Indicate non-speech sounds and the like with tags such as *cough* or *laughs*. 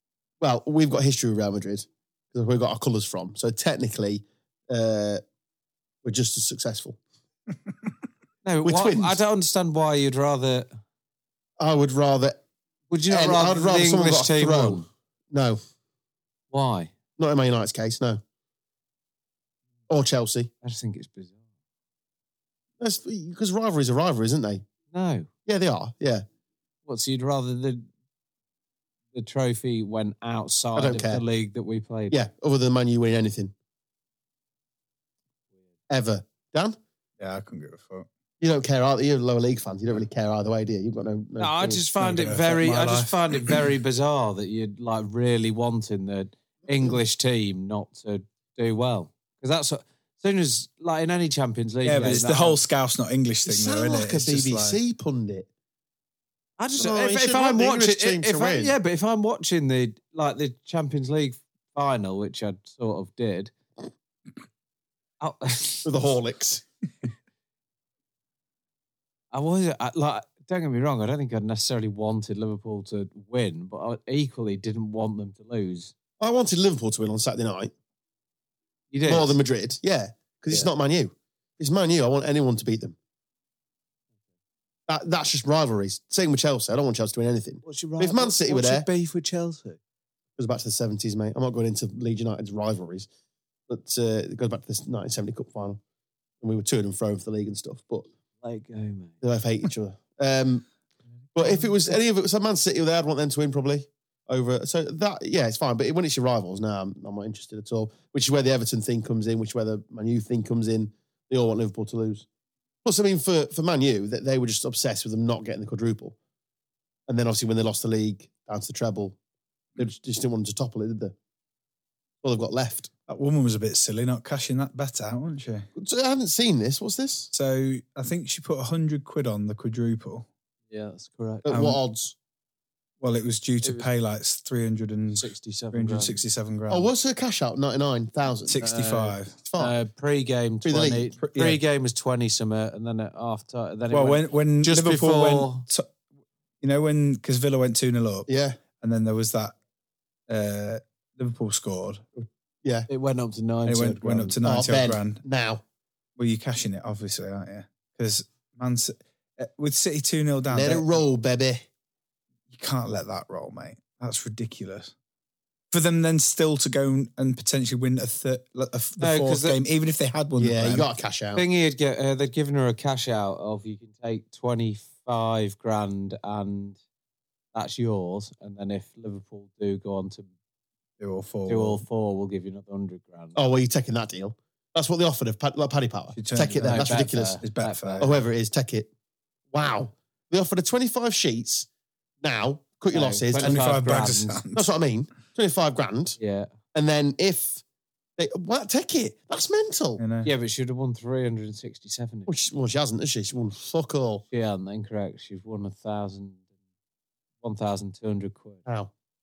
well, we've got history with Real Madrid because we've got our colours from. So technically, uh, we're just as successful. No, We're why- twins. I don't understand why you'd rather. I would rather Would you not And rather, I'd rather the someone English got a team throw. won? no, Why? not in Man United's case, no, or Chelsea. I just think it's bizarre. That's because rivalries are rivalry, isn't they? No. Yeah, they are. Yeah, What? So you'd rather the the trophy went outside don't of care. the league that we played? yeah. Other than Man U winning anything ever, Dan. *laughs* Yeah, I couldn't give a fuck. You don't care either. You're a lower league fans. You don't really care either way, do you? You've got no. No, I just not find it gonna affect very. my I just life. find *clears throat* it very bizarre that you'd like really wanting the English team not to do well because that's what, as soon as like in any Champions League. Yeah, game, but it's the that- whole Scouse not English You thing, though, sound isn't like it? a It's just BBC pundit. I just No, Oh, you if, should if want I'm the watching, English team if to I- win. yeah, but if I'm watching the like the Champions League final, which I sort of did. *coughs* I, *laughs* With the Horlicks. I was I, like, don't get me wrong. I don't think I necessarily wanted Liverpool to win, but I equally didn't want them to lose. I wanted Liverpool to win on Saturday night. You did more than Madrid. Yeah, because it's Yeah. not Man U. It's Man U. I want anyone to beat them. That, that's just rivalries. Same with Chelsea. I don't want Chelsea to win anything. What's your But if Man City were what's your there- beef with Chelsea? It goes back to the seventies, mate. I'm not going into Leeds United's rivalries, but uh, it goes back to this 1970 Cup final, and we were to and fro for the league and stuff. But Let go, oh, mate. they both hate each other. Um, but if it was any of it, so Man City, were there, I'd want them to win probably over. So that, yeah, it's fine. But when it's your rivals, no, I'm, I'm not interested at all. Which is where the Everton thing comes in, which is where the Man U thing comes in. They all want Liverpool to lose. Plus, I mean, for for Man U, that they were just obsessed with them not getting the quadruple, and then obviously when they lost the league down to the treble, they just just didn't want them to topple it, did they? All they've got left. like- that woman was a bit silly not cashing that bet out, wasn't she? So I haven't seen this. What's this? So I think she put hundred quid on the quadruple. Yeah, that's correct. At Um, what odds? Well, it was due to It was- pay like 300 and, Sixty-seven. grand. 367 grand. Oh, what's her cash out? Ninety nine thousand. 65. Uh, pre-game Through the twenty. league. Pre- yeah. Pre-game was twenty summer, and then at half time. Then it well, went- when, when just Liverpool before- went, to- you know, when, because Villa went 2 0 up, Yeah, and then there was that, uh, Liverpool scored, yeah. it went up to nine. and it went, went up to 90 Oh, odd Ben. grand. Now. Well, you're cashing it, obviously, aren't you? Because Man Ci- uh, with City 2 0 down, Let they- it roll, baby. you can't let that roll, mate. That's ridiculous. For them then still to go and potentially win a, thir- a f- the No, 'cause fourth they- game, even if they had won. Yeah, the you got to cash out. Thing he'd get, uh, they'd given her a cash out of you can take twenty-five grand, and that's yours. And then if Liverpool do go on to two or four. do all four, we'll give you another hundred grand. Oh, well, you're taking that deal. That's what they offered of pad- like Paddy Power. You turn Take it it then. down. That's ridiculous. It's Betfair. Or whoever it is, take it. Wow. They offered her 25 sheets now, cut your No, losses. And 25 25 bags of grand. sand. *laughs* that's what I mean. 25 grand. Yeah. And then if they, well, take it. That's mental. You know? Yeah, but she'd have won 367. Well, she, well, she hasn't, has she? She won fuck all. She hasn't, incorrect. She's won a thousand, 1,200 quid How?